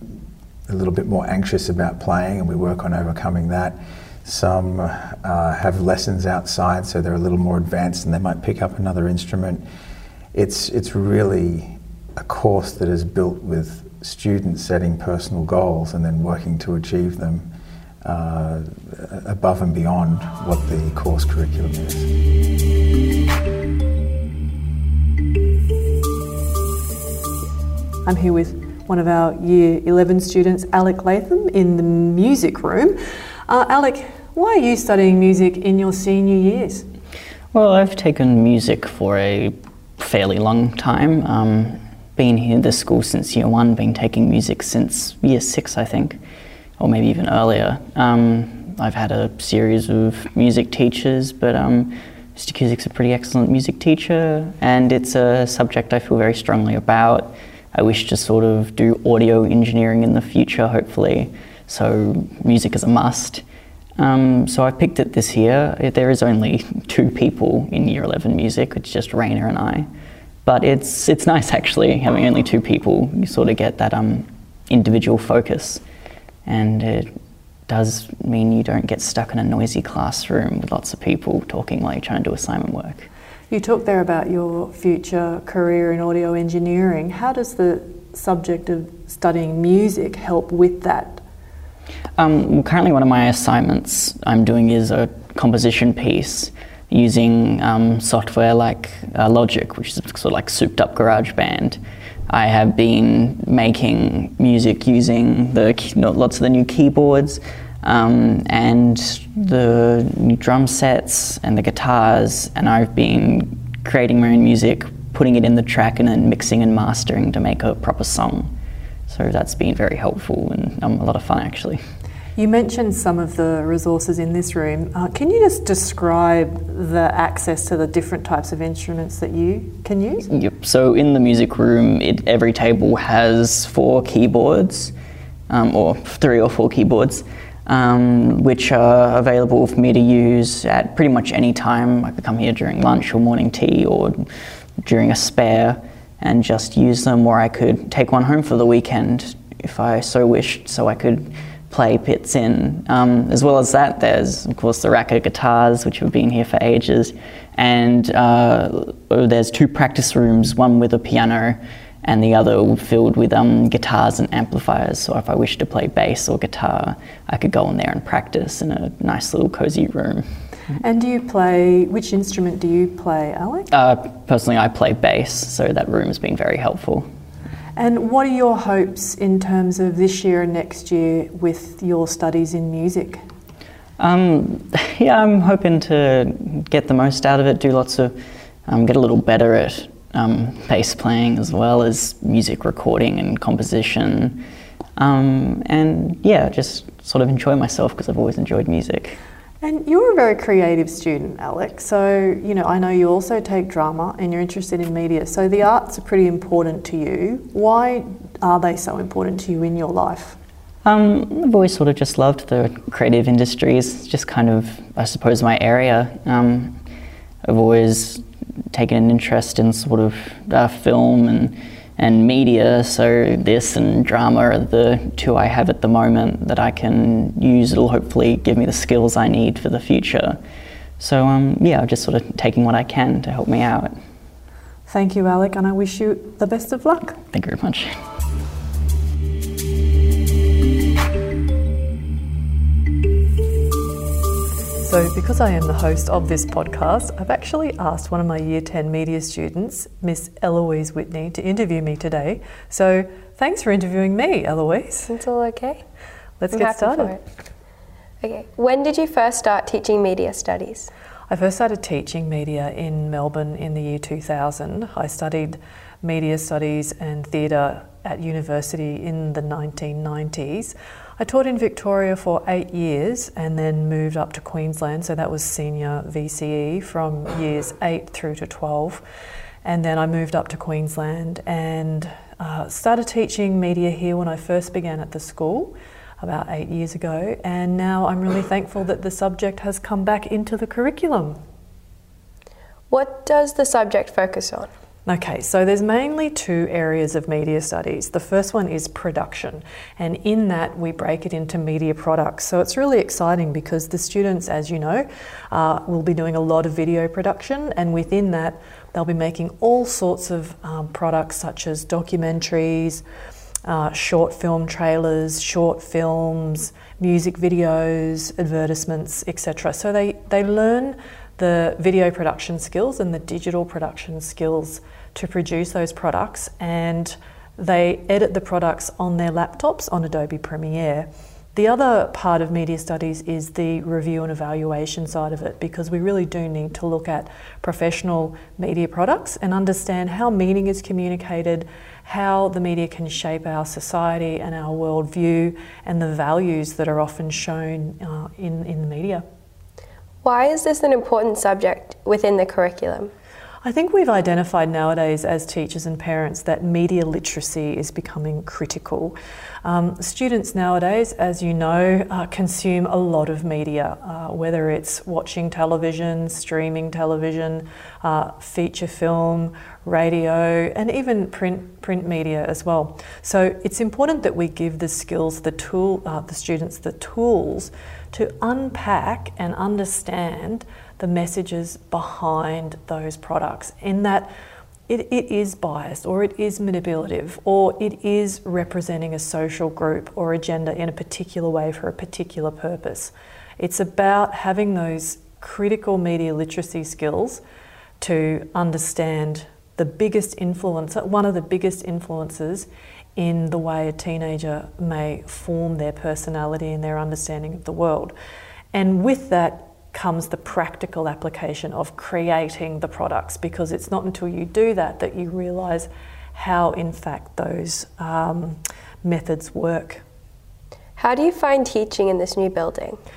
a little bit more anxious about playing, and we work on overcoming that. Some uh, have lessons outside, so they're a little more advanced and they might pick up another instrument. It's, it's really a course that is built with students setting personal goals and then working to achieve them uh, above and beyond what the course curriculum is. I'm here with one of our Year 11 students, Alec Latham, in the music room. Uh, Alec, why are you studying music in your senior years? Well, I've taken music for a fairly long time. Um, been here the school since year one, been taking music since year six, I think, or maybe even earlier. Um, I've had a series of music teachers, but um, Mr. Cusick's a pretty excellent music teacher, and it's a subject I feel very strongly about. I wish to sort of do audio engineering in the future, hopefully, so music is a must. Um, so I picked it this year. There is only two people in Year 11 music, it's just Raina and I. But it's, it's nice actually, having only two people. You sort of get that um, individual focus. And it does mean you don't get stuck in a noisy classroom with lots of people talking while you're trying to do assignment work. You talked there about your future career in audio engineering. How does the subject of studying music help with that? Um, currently, one of my assignments I'm doing is a composition piece using um, software like uh, Logic, which is sort of like souped up GarageBand. I have been making music using the lots of the new keyboards um, and the new drum sets and the guitars, and I've been creating my own music, putting it in the track, and then mixing and mastering to make a proper song. So that's been very helpful and um, a lot of fun actually. You mentioned some of the resources in this room. Uh, can you just describe the access to the different types of instruments that you can use? Yep. So in the music room, it, every table has four keyboards, um, or three or four keyboards, um, which are available for me to use at pretty much any time. I could come here during lunch or morning tea or during a spare and just use them, or I could take one home for the weekend if I so wished, so I could play pits in. Um, as well as that, there's of course the rack of guitars, which have been here for ages, and uh, there's two practice rooms, one with a piano and the other filled with um, guitars and amplifiers. So if I wish to play bass or guitar, I could go in there and practice in a nice little cozy room. And do you play, which instrument do you play, Alec? Uh, personally, I play bass, so that room has been very helpful. And what are your hopes in terms of this year and next year with your studies in music? Um, yeah, I'm hoping to get the most out of it, do lots of, um, get a little better at um, bass playing as well as music recording and composition. Um, and yeah, just sort of enjoy myself because I've always enjoyed music. And you're a very creative student, Alex. So, you know, I know you also take drama and you're interested in media. So the arts are pretty important to you. Why are they so important to you in your life? Um, I've always sort of just loved the creative industries, just kind of, I suppose, my area. Um, I've always taken an interest in sort of uh, film and and media. So this and drama are the two I have at the moment that I can use. It'll hopefully give me the skills I need for the future. So um, yeah, just sort of taking what I can to help me out. Thank you, Alec, and I wish you the best of luck. Thank you very much. So, because I am the host of this podcast, I've actually asked one of my Year 10 media students, Miss Eloise Whitney, to interview me today. So, thanks for interviewing me, Eloise. It's all okay. Let's I'm get started. Okay. When did you first start teaching media studies? I first started teaching media in Melbourne in the year 2000. I studied media studies and theatre at university in the 1990s. I taught in Victoria for eight years and then moved up to Queensland, so that was senior VCE from years 8 through to 12. And then I moved up to Queensland and uh, started teaching media here when I first began at the school about eight years ago. And now I'm really thankful that the subject has come back into the curriculum. What does the subject focus on? Okay, so there's mainly two areas of media studies. The first one is production, and in that we break it into media products. So it's really exciting because the students, as you know, uh, will be doing a lot of video production, and within that, they'll be making all sorts of um, products such as documentaries, uh, short film trailers, short films, music videos, advertisements, etc. So they, they learn the video production skills and the digital production skills to produce those products and they edit the products on their laptops on Adobe Premiere. The other part of media studies is the review and evaluation side of it because we really do need to look at professional media products and understand how meaning is communicated, how the media can shape our society and our worldview, and the values that are often shown uh, in, in the media. Why is this an important subject within the curriculum? I think we've identified nowadays as teachers and parents that media literacy is becoming critical. Um, students nowadays, as you know, uh, consume a lot of media, uh, whether it's watching television, streaming television, uh, feature film, radio, and even print print media as well. So it's important that we give the skills, the tool, uh, the students the tools to unpack and understand the messages behind those products in that it, it is biased or it is manipulative or it is representing a social group or agenda in a particular way for a particular purpose. It's about having those critical media literacy skills to understand the biggest influence, one of the biggest influences in the way a teenager may form their personality and their understanding of the world. And with that comes the practical application of creating the products because it's not until you do that that you realize how, in fact, those um, methods work. How do you find teaching in this new building?